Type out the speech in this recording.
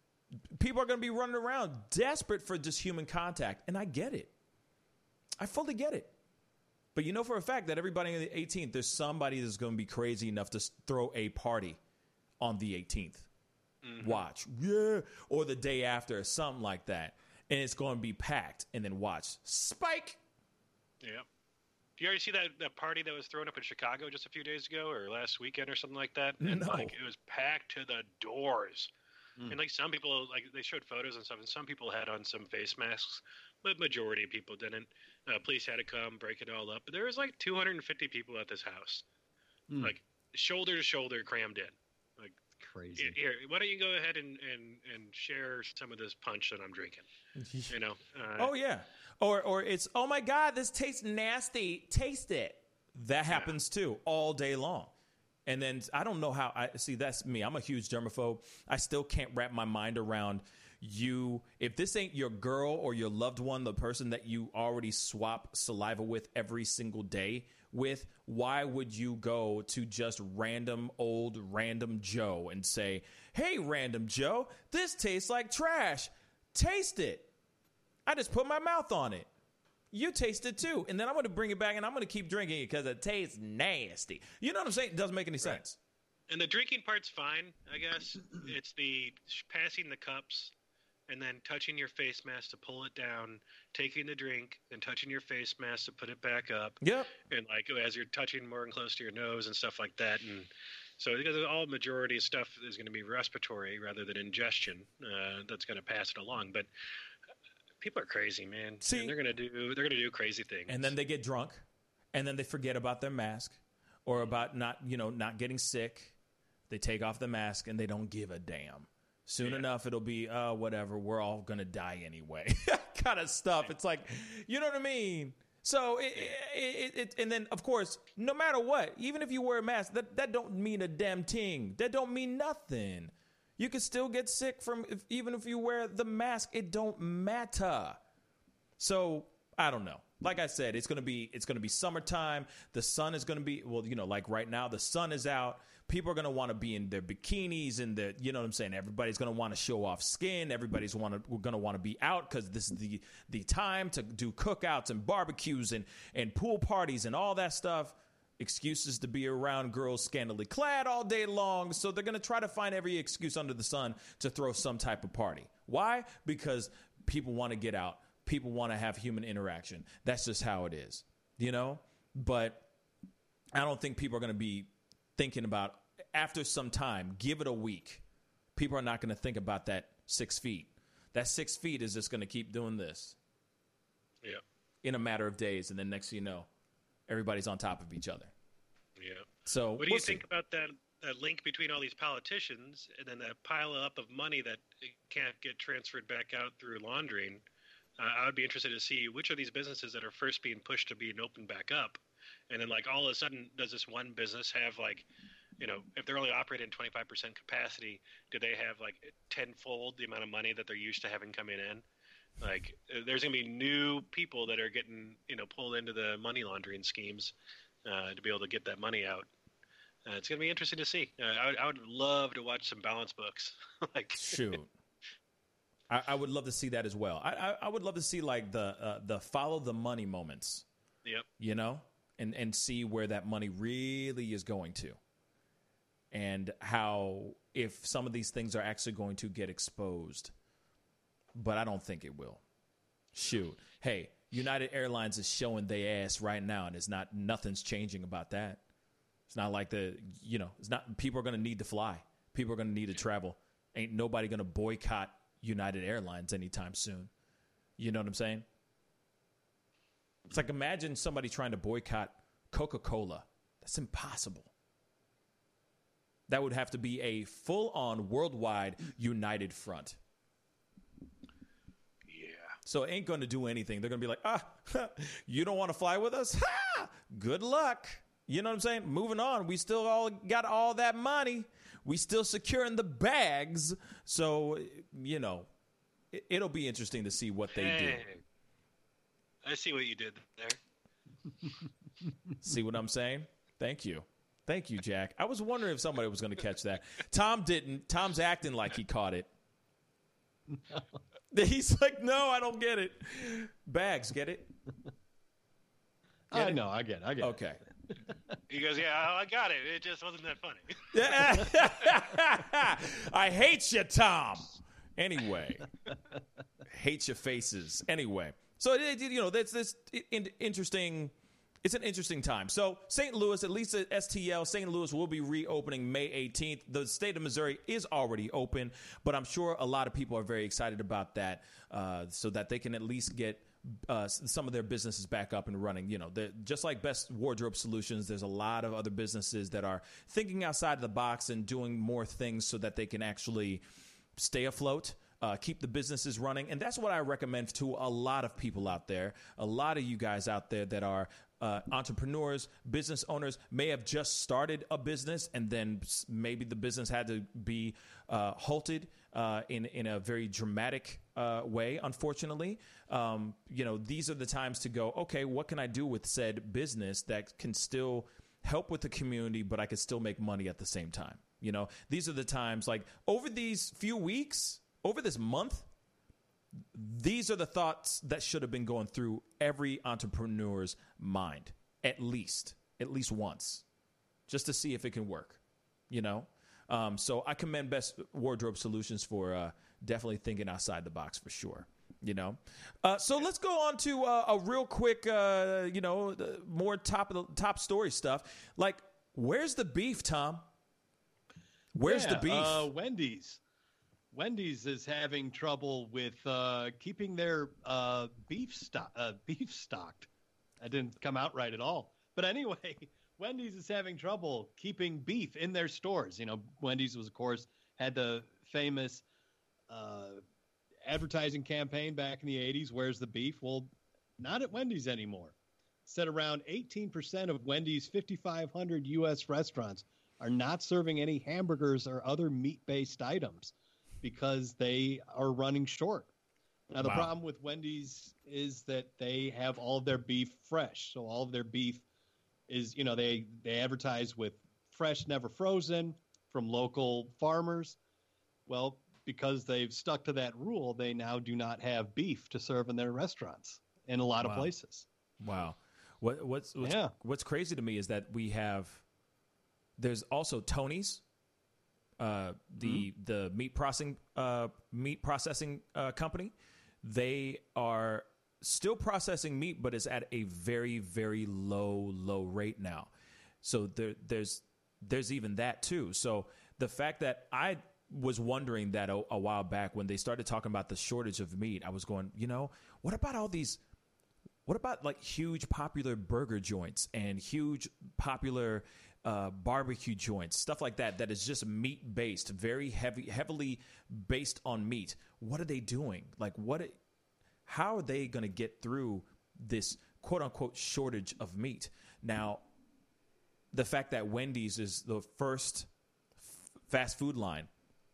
Yeah. People are going to be running around desperate for just human contact. And I get it. I fully get it. But you know for a fact that everybody on the 18th, there's somebody that's going to be crazy enough to throw a party on the 18th mm-hmm. watch. Yeah. Or the day after or something like that. And it's going to be packed. And then watch. Spike. Yeah. Do you already see that, that party that was thrown up in Chicago just a few days ago or last weekend or something like that? And no. like it was packed to the doors. Mm. And like some people like they showed photos and stuff and some people had on some face masks, but majority of people didn't. Uh, police had to come break it all up. But there was like 250 people at this house. Mm. Like shoulder to shoulder crammed in crazy. Here, why don't you go ahead and, and, and share some of this punch that I'm drinking? You know. Uh, oh yeah. Or or it's oh my god, this tastes nasty. Taste it. That happens yeah. too all day long. And then I don't know how I see that's me. I'm a huge germaphobe. I still can't wrap my mind around you if this ain't your girl or your loved one, the person that you already swap saliva with every single day with, why would you go to just random old random Joe and say, "Hey random Joe, this tastes like trash. Taste it." I just put my mouth on it. You taste it too. And then I'm going to bring it back and I'm going to keep drinking it because it tastes nasty. You know what I'm saying? It doesn't make any right. sense. And the drinking part's fine, I guess. it's the passing the cups and then touching your face mask to pull it down, taking the drink, then touching your face mask to put it back up. Yep. And like as you're touching more and close to your nose and stuff like that. And so all majority of stuff is going to be respiratory rather than ingestion, uh, that's going to pass it along. But people are crazy, man. See, and they're gonna do they're gonna do crazy things, and then they get drunk, and then they forget about their mask or about not you know not getting sick. They take off the mask and they don't give a damn. Soon yeah. enough, it'll be uh, whatever. We're all gonna die anyway, kind of stuff. It's like, you know what I mean. So, it, it, it, and then of course, no matter what, even if you wear a mask, that that don't mean a damn thing. That don't mean nothing. You can still get sick from if, even if you wear the mask. It don't matter. So I don't know. Like I said, it's gonna be it's gonna be summertime. The sun is gonna be well, you know, like right now the sun is out. People are gonna want to be in their bikinis and the you know what I'm saying. Everybody's gonna want to show off skin. Everybody's want to gonna want to be out because this is the the time to do cookouts and barbecues and and pool parties and all that stuff excuses to be around girls scantily clad all day long. So they're going to try to find every excuse under the sun to throw some type of party. Why? Because people want to get out. People want to have human interaction. That's just how it is, you know? But I don't think people are going to be thinking about after some time, give it a week. People are not going to think about that six feet. That six feet is just going to keep doing this. Yeah. In a matter of days. And then next thing you know, everybody's on top of each other. Yeah. So what do we'll you see. think about that that link between all these politicians and then that pile up of money that can't get transferred back out through laundering? Uh, I would be interested to see which of these businesses that are first being pushed to being opened back up, and then like all of a sudden, does this one business have like, you know, if they're only operating 25% capacity, do they have like tenfold the amount of money that they're used to having coming in? Like, uh, there's going to be new people that are getting, you know, pulled into the money laundering schemes uh, to be able to get that money out. Uh, it's going to be interesting to see. Uh, I, would, I, would love to watch some balance books. like, shoot. I, I, would love to see that as well. I, I, I would love to see like the uh, the follow the money moments. Yep. You know, and and see where that money really is going to, and how if some of these things are actually going to get exposed but I don't think it will. Shoot. Hey, United Airlines is showing their ass right now, and it's not nothing's changing about that. It's not like the you know, it's not people are gonna need to fly. People are gonna need to travel. Ain't nobody gonna boycott United Airlines anytime soon. You know what I'm saying? It's like imagine somebody trying to boycott Coca Cola. That's impossible. That would have to be a full on worldwide united front. Yeah. So it ain't going to do anything. They're going to be like, ah, you don't want to fly with us? Ha! Good luck. You know what I'm saying? Moving on. We still all got all that money. We still securing the bags. So, you know, it, will be interesting to see what they hey, do. I see what you did there. see what I'm saying? Thank you. Thank you, Jack. I was wondering if somebody was going to catch that. Tom didn't. Tom's acting like he caught it. No. He's like, no, I don't get it. Bags, get it? Get I know, I get it. I get okay. it. He goes, yeah, I got it. It just wasn't that funny. I hate you, Tom. Anyway, hate your faces. Anyway, so you know that's this interesting it's an interesting time. So, St. Louis, at least at STL, St. Louis will be reopening May 18th. The state of Missouri is already open, but I'm sure a lot of people are very excited about that uh, so that they can at least get uh, some of their businesses back up and running. You know, just like Best Wardrobe Solutions, there's a lot of other businesses that are thinking outside of the box and doing more things so that they can actually stay afloat. Uh, keep the businesses running. And that's what I recommend to a lot of people out there, a lot of you guys out there that are uh, entrepreneurs, business owners may have just started a business and then maybe the business had to be uh, halted uh, in in a very dramatic uh, way. Unfortunately, um, you know these are the times to go. Okay, what can I do with said business that can still help with the community, but I could still make money at the same time. You know, these are the times like over these few weeks, over this month, these are the thoughts that should have been going through every entrepreneur's mind, at least, at least once, just to see if it can work. You know, um, so I commend Best Wardrobe Solutions for uh, definitely thinking outside the box for sure. You know, uh, so let's go on to uh, a real quick, uh, you know, more top of the top story stuff. Like, where's the beef, Tom? Where's yeah, the beef? Uh, Wendy's. Wendy's is having trouble with uh, keeping their uh, beef stock uh, beef stocked. That didn't come out right at all. But anyway, Wendy's is having trouble keeping beef in their stores. You know, Wendy's was of course had the famous uh, advertising campaign back in the 80s. Where's the beef? Well, not at Wendy's anymore. Said around 18% of Wendy's 5,500 U.S. restaurants are not serving any hamburgers or other meat based items because they are running short. Now, the wow. problem with Wendy's is that they have all of their beef fresh. So, all of their beef is, you know, they, they advertise with fresh, never frozen from local farmers. Well, because they've stuck to that rule, they now do not have beef to serve in their restaurants in a lot wow. of places. Wow. What, what's what's, yeah. what's crazy to me is that we have there's also Tony's, uh, the mm-hmm. the meat processing uh, meat processing uh, company. They are still processing meat, but it's at a very very low low rate now. So there, there's there's even that too. So the fact that I was wondering that a, a, while back when they started talking about the shortage of meat. I was going, you know, what about all these? What about like huge popular burger joints and huge popular uh, barbecue joints, stuff like that, that is just meat based, very heavy, heavily based on meat. What are they doing? Like, what? How are they going to get through this quote unquote shortage of meat? Now, the fact that Wendy's is the first f- fast food line